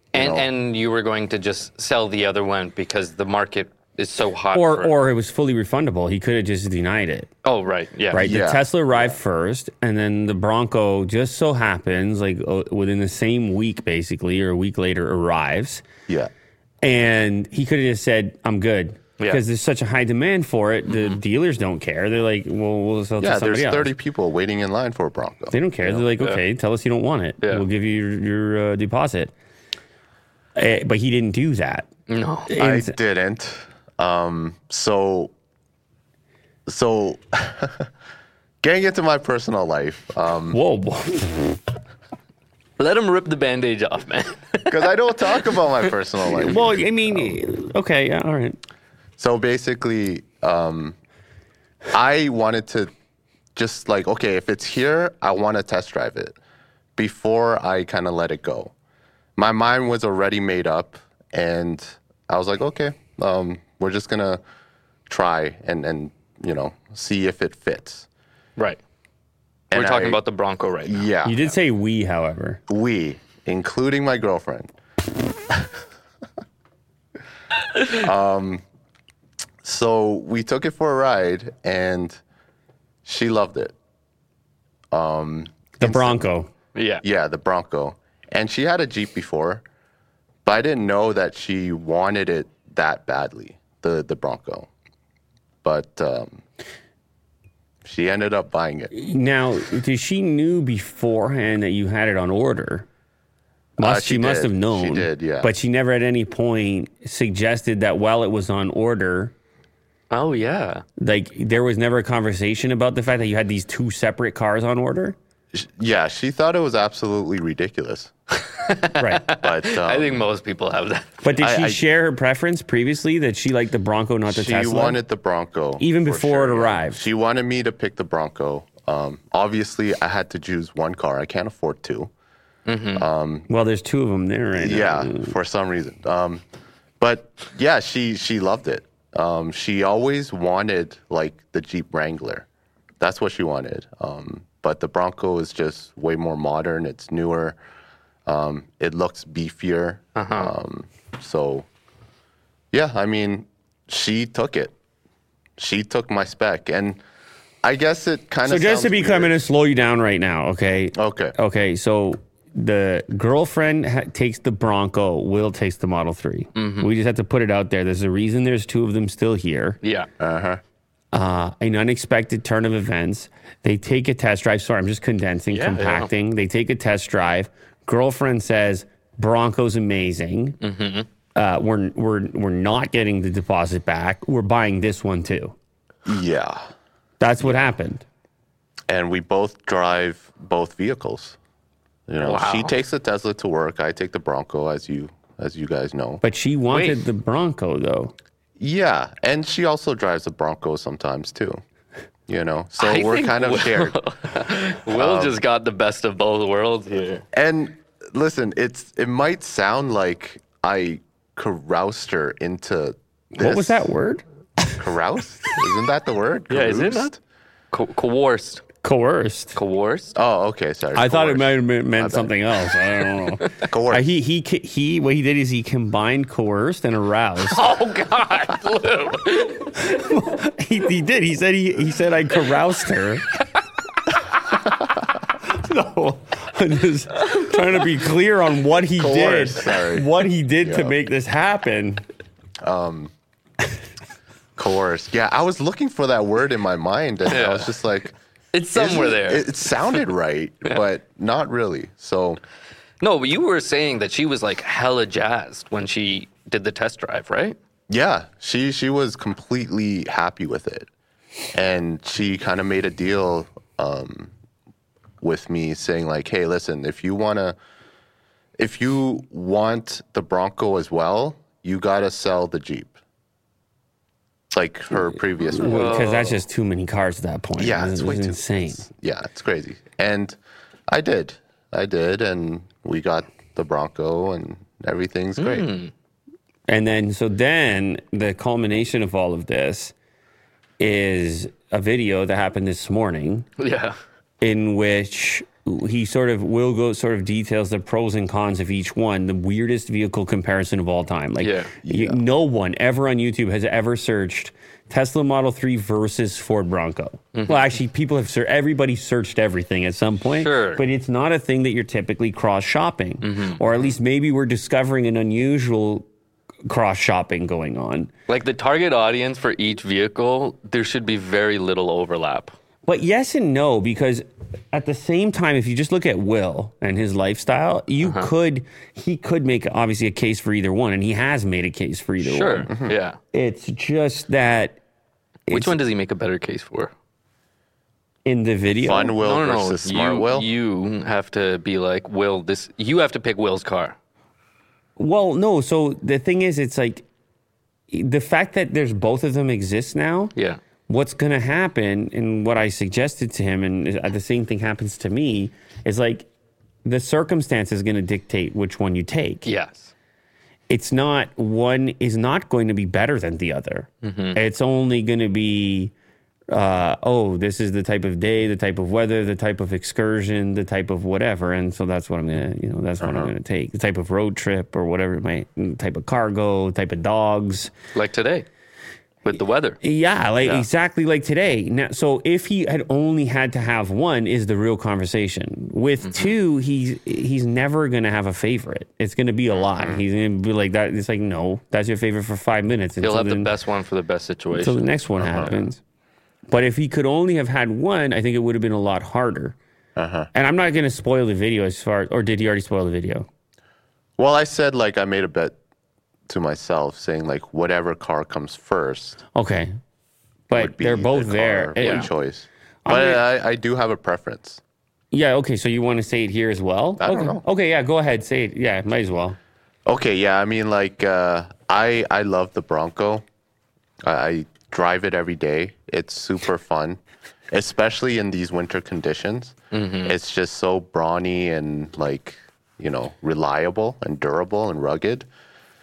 you And know, and you were going to just sell the other one because the market is so hot. Or for- or it was fully refundable. He could have just denied it. oh right, yeah. Right, Yeah. the Tesla arrived first, and then the Bronco just so happens, like uh, within the same week, basically, or a week later, arrives, yeah. and he could have just said, "I'm good," Yeah. because there's such a high demand for it. The dealers don't care. They're like, "Well, we'll sell it Mm-hmm. Yeah, to somebody there's else." 30 people waiting in line for a Bronco. They don't care. They're like, "Okay, tell us you don't want it. Yeah. We'll give you your, your uh, deposit." Eh, but he didn't do that. Mm-hmm. No. I And- didn't. Um, so, so getting into my personal life, uh, whoa, whoa. Let him rip the bandage off, man. because I don't talk about my personal life. Well, I mean, okay, yeah, all right. So basically, um, I wanted to just like, okay, if it's here, I want to test drive it before I kind of let it go. My mind was already made up, and I was like, okay, um, we're just gonna try and and you know see if it fits. right. And we're talking I- about the Bronco right now. Yeah, You did say we, however. we, including my girlfriend. um, Um, so we took it for a ride, and she loved it. The Bronco. Yeah. Yeah, the Bronco, and she had a Jeep before, But I didn't know that she wanted it that badly, the the Bronco. But um, she ended up buying it. Now, did she knew beforehand that you had it on order? Must, Uh, she she, must did. have known. She did, yeah. But she never at any point suggested that while it was on order, Oh yeah. like there was never a conversation about the fact that you had these two separate cars on order. Sh- Yeah, she thought it was absolutely ridiculous. Right. But um, I think most people have that. But did I- she I- share her preference previously that she liked the Bronco, not the she Tesla? wanted the Bronco Even for before it yeah. arrived. She wanted me to pick the Bronco. Um, obviously, I had to choose one car. I can't afford two. well, there's two of them there right now. yeah for some reason um but yeah she she loved it um she always wanted like the jeep wrangler that's what she wanted um but the bronco is just way more modern it's newer um it looks beefier um so yeah i mean she took it she took my spec and i guess it kind So of just to be clear, Oh. I'm going weird. to slow you down right now, okay? okay Okay, so the girlfriend ha- takes the Bronco, Will takes the Model 3. Mm-hmm. We just have to put it out there. There's a reason there's two of them still here. Yeah. Uh, an unexpected turn of events. They take a test drive. Sorry, I'm just condensing, Yeah, yeah. compacting. They take a test drive. Girlfriend says, Bronco's amazing. Mm-hmm. Uh, we're, we're, we're not getting the deposit back. We're buying this one too. yeah That's what happened. and we both drive both vehicles. You know, Wow. she takes the Tesla to work. I take the Bronco, as you as you guys know. But she wanted Wait. the Bronco though. yeah, and she also drives the Bronco sometimes too. You know, so I we're think kind of Will- shared. Will um, just got the best of both worlds here. And listen, it's it might sound like I caroused her into. This. What was that word? Caroused? Isn't that the word? Yeah, is it Caroused? Co- coerced. Coerced. Coerced. Oh, okay. Sorry. I thought it coerced. might have meant- meant something else. I don't know. Coerced. Uh, he he ca- he. What he did is he combined coerced and aroused. Oh God, Lou. he, he did. He said he he said I caroused her. no, I'm just trying to be clear on what he Coerced, did. sorry. What he did to Yeah. make this happen. Coerced. Yeah, I was looking for that word in my mind, and I Yeah. was just like. It's somewhere Isn't- there. It, it sounded right, but not really. So no, but you were saying that she was like hella jazzed when she did the test drive, right? yeah, she she was completely happy with it, and she kind of made a deal um, with me, saying like, "Hey, listen, if you wanna, if you want the Bronco as well, you gotta sell the Jeep." Like her previous one. Because that's just too many cars at that point. Oh. Yeah, This it's is way too insane. yeah, it's crazy. And I did. I did, and we got the Bronco, and everything's great. Hmm. And then, so then the culmination of all of this is a video that happened this morning Yeah. in which he sort of will go sort of details the pros and cons of each one, the weirdest vehicle comparison of all time. Like, Yeah. y- no one ever on YouTube has ever searched Tesla Model 3 versus Ford Bronco. Mm-hmm. Well, actually, people have searched, everybody searched everything at some point, Sure. Mm-hmm. but it's not a thing that you're typically cross shopping, or at least maybe we're discovering an unusual cross shopping going on. Like the target audience for each vehicle, there should be very little overlap. But yes and no, because at the same time, if you just look at Will and his lifestyle, you Uh-huh. could he could make obviously a case for either one, and he has made a case for either Sure. Mm-hmm. one. Yeah. It's just that Which one does he make a better case for? in the video, Fun Will no, no, no. versus Smart you, Will. You have to be like, Will, this, you have to pick Will's car. Well, no. So the thing is, it's like the fact that there's both of them exist now. Yeah. What's going to happen, and what I suggested to him, and uh, the same thing happens to me, is like the circumstance is going to dictate which one you take. Yes. it's not one is not going to be better than the other. It's only going to be, uh, oh, this is the type of day, the type of weather, the type of excursion, the type of whatever, and so that's what I'm gonna, you know, that's what I'm gonna take. The type of road trip or whatever it might, type of cargo, type of dogs, Like today. with the weather. Yeah, like Yeah. exactly like today. Now, so if he had only had to have one, is the real conversation. With two, he's he's never gonna have a favorite. It's gonna be a lot. He's gonna be like that. It's like no, that's your favorite for five minutes. He'll until have the then- best one for the best until the situation. next one happens. But if he could only have had one, I think it would have been a lot harder. Uh-huh. And I'm not gonna spoil the video as far. Or did he already spoil the video? Well, I said like I made a bet to myself saying like whatever car comes first Okay, would but be they're both the there. car by Yeah. choice. I'm But gonna- I, I do have a preference. Yeah, okay. So you want to say it here as well? I okay. don't know. Okay, yeah, go ahead. Say it. Yeah, might as well. Okay, yeah, I mean like uh, I I love the Bronco. I, I drive it every day. It's super fun, especially in these winter conditions. Mm-hmm. It's just so brawny and like you know reliable and durable and rugged.